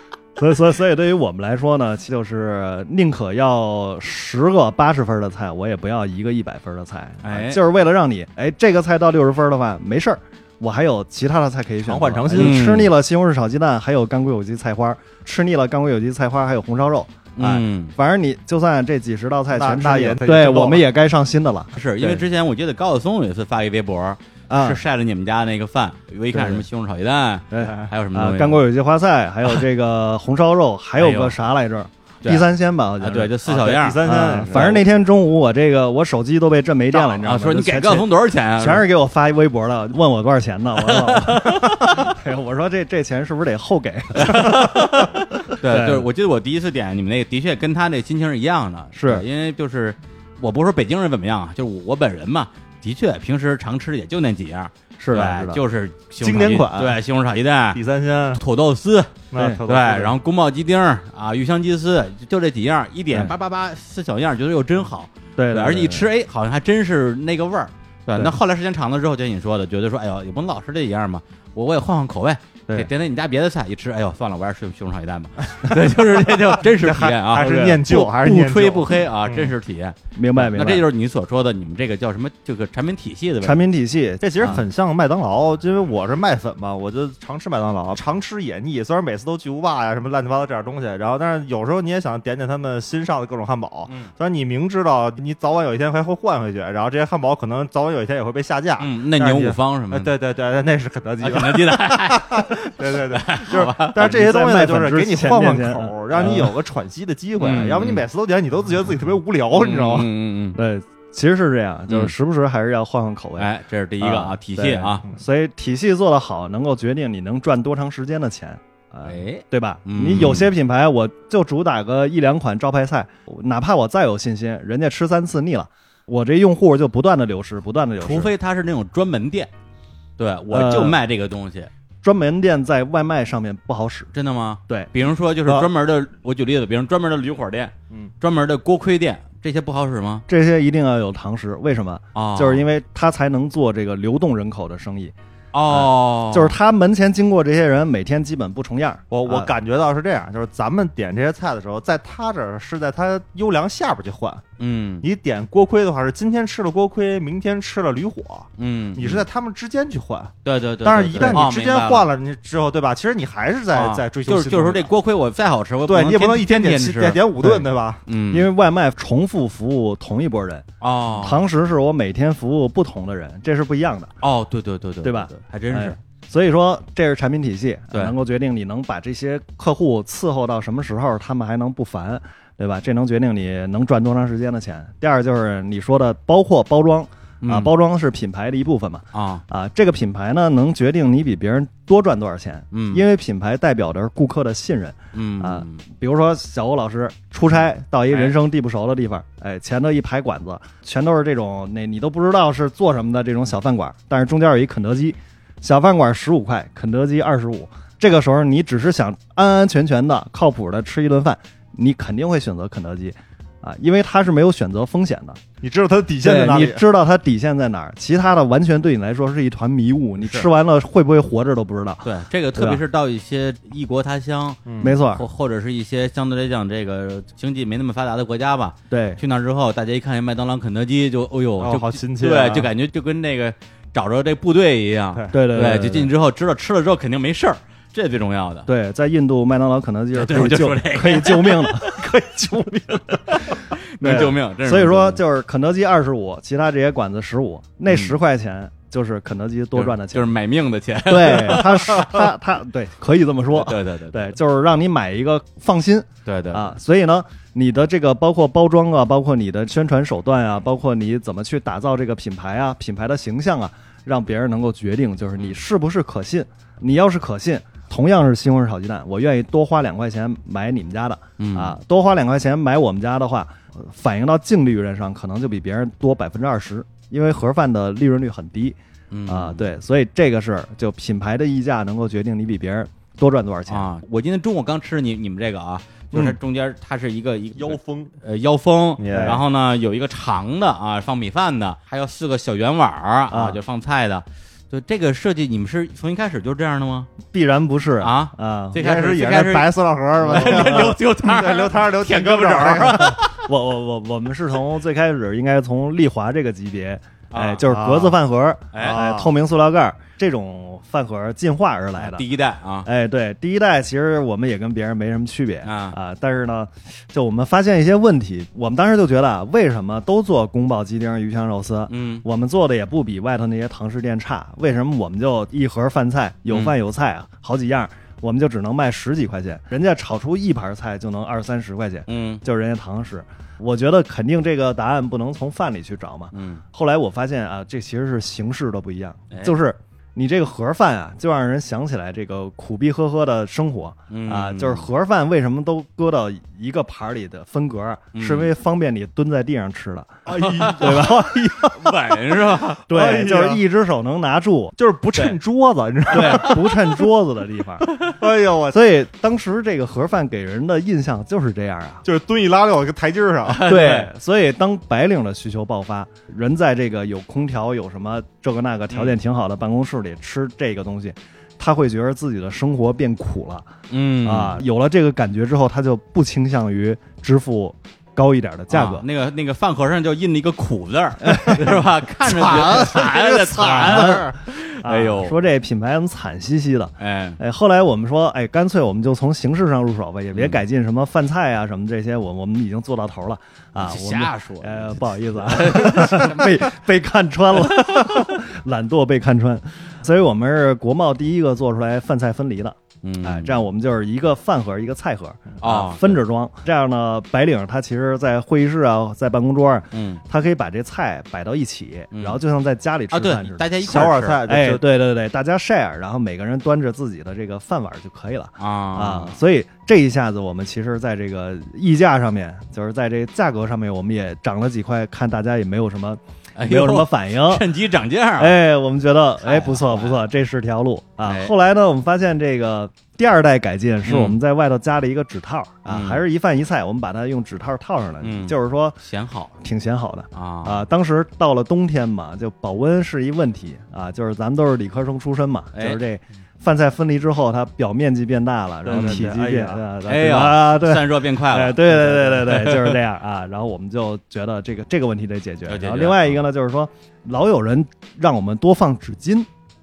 所以，所以，所以，对于我们来说呢，就是宁可要十个八十分的菜，我也不要一个一百分的菜，哎啊就是为了让你，哎，这个菜到六十分的话，没事儿，我还有其他的菜可以选择。常换常新哎嗯吃腻了西红柿炒鸡蛋，还有干锅有机菜花；吃腻了干锅有机菜花，还有红烧肉。哎，嗯，反正你就算这几十道菜全那那吃腻也了，得对，知道我们也该上新的了。是因为对之前我记得高晓松有一次发一微博，啊是晒了你们家那个饭，我一看什么西红柿炒鸡蛋，对哎还有什么东啊西，啊干锅有机花菜，还有这个红 烧肉，还有个啥来着？对地三鲜吧，好像啊，是对，就四小样第儿。三啊天，反正那天中午我这个我手机都被震没电了，你知啊，道吗？说你就给全高晓松多少钱啊？全是给我发一微 博的，问我多少钱呢？我说，哎呦我说 这这钱是不是得后给？ 对，对就是我记得我第一次点你们那个，的确跟他那心情是一样的，是对因为就是我不是说北京人怎么样啊，就是我我本人嘛，的确平时常吃也就那几样，是的，对是 的就是西红柿经炒典鸡款对，西红柿炒鸡蛋、第三天，土豆丝， 那对特对，别然后宫保鸡丁儿啊、鱼香鸡丝，就就这几样，一点对八八八四小样，觉得又真好，对对，的，而且一对的吃，哎，好像还真是那个味儿。对，对那后来时间长了之后，就像你说的，觉得说，哎呦，也不能老吃这一样嘛，我我也换换口味，对点点你家别的菜，一吃，哎呦，算了，我还是吃西红柿炒鸡 蛋吧。对，就是这就真实体验啊，还是对念旧，不还是不念吹旧不黑啊，嗯真实体验。明白明那白。这就是你所说的你们这个叫什么？这个产品体系的问题产品体系，这其实啊很像麦当劳，因为我是麦粉嘛，我就常吃麦当劳，常吃也腻。虽然每次都巨无霸呀、什么乱七八糟这点东西，然后但是有时候你也想点点他们新上的各种汉堡。嗯虽然你明知道你早晚有一天还会换回去，然后这些汉堡可能早晚有一天也会被下架。嗯，嫩牛五方什么哎，的，对对对，那是肯德基啊吧肯？德基的， 嗯 对对对，就是，但是这些东西呢，就是给你换换口，让你有个喘息的机会。嗯要不你每次都点，你都觉得自己特别无聊，你知道吗？嗯嗯嗯对，其实是这样，就是嗯时不时还是要换换口嗯，味。哎，这是第一个啊，啊体系啊，所以体系做得好，能够决定你能赚多长时间的钱，呃、哎，对吧？嗯你有些品牌我就主打个一两款招牌菜，哪怕我再有信心，人家吃三次腻了，我这用户就不断的流失，不断的流失。除非它是那种专门店，对我就呃卖这个东西，专门店在外卖上面不好使，真的吗？对，比如说就是呃专门的，我举例子，比如专门的驴火店，嗯，专门的锅盔店，这些不好使吗？这些一定要有常识。为什么？哦啊，就是因为为他才能做这个流动人口的生意，哎哦，就是他门前经过这些人，每天基本不重样儿。我嗯我啊感觉到是这样，就是咱们点这些菜的时候，在他这儿是在他优良下边去换。嗯你点锅盔的话，是今天吃了锅盔，明天吃了驴火，嗯，你是在他们之间去换。对对对，但是，一对哦旦你之间换了，了，你之后对吧？其实你还是在啊在追求就是新就是东说西的。这锅盔我再好吃，我对，你也不不能一天点七吃，点点五顿，对对吧？嗯，因为外卖重复服务同一拨人，哦堂食是我每天服务不同的人，这是不一样的。哦，对对对对，对吧？还真是哎，所以说，这是产品体系，对能够决定你能把这些客户伺候到什么时候，他们还能不烦，对吧？这能决定你能赚多长时间的钱。第二就是你说的，包括包装啊，嗯包装是品牌的一部分嘛。啊，啊，这个品牌呢，能决定你比别人多赚多少钱，嗯，因为品牌代表着顾客的信任。嗯啊比如说小欧老师出差到一人生地不熟的地方，哎，前头一排馆子全都是这种那你都不知道是做什么的这种小饭馆，但是中间有一肯德基，小饭馆十五块，肯德基二十五。这个时候你只是想安安全全的、靠谱的吃一顿饭，你肯定会选择肯德基。啊，因为它是没有选择风险的，你知道它的底线在哪对里？你知道它底线在哪儿，其他的完全对你来说是一团迷雾，你是吃完了会不会活着都不知道。对这个，特对别吧是到一些异国他乡，嗯没错，或或者是一些相对来讲这个经济没那么发达的国家吧，对，去那儿之后，大家一看麦当劳、肯德基，就哦呦，哦就好亲 切啊对，就感觉就跟那个找着这部队一样，对对对对，就进去之后知道吃了之后肯定没事儿，这是最重要的。对，在印度麦当劳、肯德基是对可我以就救说这个可以救命的，可以救命。 能救命，真是所以说，能就是肯德基二十五，其他这些馆子十五，那嗯十块钱就是肯德基救命多赚的就钱是。买命的钱。对，他是他他对，可以这么说。对对对对，就是让你买一个放心对对啊。所以呢，你的这个包括包装啊，包括你的宣传手段啊，包括你怎么去打造这个品牌啊、品牌的形象啊，让别人能够决定，就是你是不是可信。你要是可信，同样是西红柿炒鸡蛋，我愿意多花两块钱买你们家的。嗯啊，多花两块钱买我们家的话，呃反映到净利润上，可能就比别人多百分之二十，因为盒饭的利润率很低嗯啊。对，所以这个是就品牌的溢价能够决定你比别人多赚多少钱。嗯啊！我今天中午刚吃你你们这个啊，就是它中间它是一个一个腰封，呃腰封， Yeah 然后呢有一个长的啊放米饭的，还有四个小圆碗儿啊啊就放菜的。就这个设计，你们是从一开始就是这样的 吗？必然不是啊啊，啊！最一开开始始也最开是始白塑料盒是吧？ 刘刘摊儿 对，留摊儿留舔胳胳膊膊肘那个 儿， 我我我我们是从最开始应该从丽华这个级别，啊哎，就是格子饭盒，哎哎，透明塑料盖儿，这种饭盒进化而来的。第一代啊 哎，对，第一代其实我们也跟别人没什么区别啊啊，但是呢，就我们发现一些问题，我们当时就觉得啊，为什么都做宫保鸡丁、鱼香肉丝，嗯我们做的也不比外头那些堂食店差，为什么我们就一盒饭菜有饭有菜啊，好几样，我们就只能卖十几块钱，人家炒出一盘菜就能二三十块钱，嗯就是人家堂食。我觉得肯定这个答案不能从饭里去找嘛。嗯后来我发现啊，这其实是形式都不一样哎，就是你这个盒饭啊，就让人想起来这个苦逼呵呵的生活嗯啊，就是盒饭为什么都搁到一个盘儿里的分格，嗯是因为方便你蹲在地上吃 的，对哎吧？ 稳是吧？哎呀对，就是一只手能拿住，就是不趁桌子，你知道吗？对， 不趁桌子的地方。哎呦我，。所以当时这个盒饭给人的印象就是这样啊就是蹲一拉六个台阶儿 上，对，所以当白领的需求爆发，人在这个有空调、有什么这个那个条件挺好的办公室里吃这个东西，他会觉得自己的生活变苦了嗯啊。有了这个感觉之后，他就不倾向于支付高一点的价格啊。那个那个饭盒上就印了一个“苦”字 儿，是吧？看着就惨的惨，啊哎呦说这品牌怎么惨兮兮的？哎，哎，后来我们说，哎，干脆我们就从形式上入手吧，也别嗯改进什么饭菜啊什么这些，我我们已经做到头了啊。我们瞎说，呃，不好意 思啊，被被看穿了， 懒惰被看穿，所以我们是国贸第一个做出来饭菜分离的，嗯，哎，这样我们就是一个饭盒一个菜盒啊分着装，这样呢，白领他其实，在会议室啊，在办公桌啊，嗯他可以把这菜摆到一起，嗯然后就像在家里吃啊，饭对似，的。大家一块小碗儿吃啊菜哎，就对对对，大家 share，然后每个人端着自己的这个饭碗就可以了。啊啊，所以这一下子我们其实在这个溢价上面，就是在这价格上面，我们也涨了几块，看大家也没有什么哎呦没有什么反应。趁机啊涨价，，哎，我们觉得太好哎不错了不错，这是条路啊哎。后来呢，我们发现这个第二代改进是我们在外头加了一个纸套啊嗯，还是一饭一菜，我们把它用纸套套上来嗯，就是说显好挺显好的。啊啊，当时到了冬天嘛，就保温是一问题啊，就是咱们都是理科生出身嘛，哎就是这饭菜分离之后，它表面积变大了，然后对对体积对变哎呀大，哎对呀啊，对。散热变快哎，了，对对对对对，就是这样啊。 然后我们就觉得这个这个问题得解决。要解决嗯然后另外一个呢，就是说老有人让我们多放纸巾，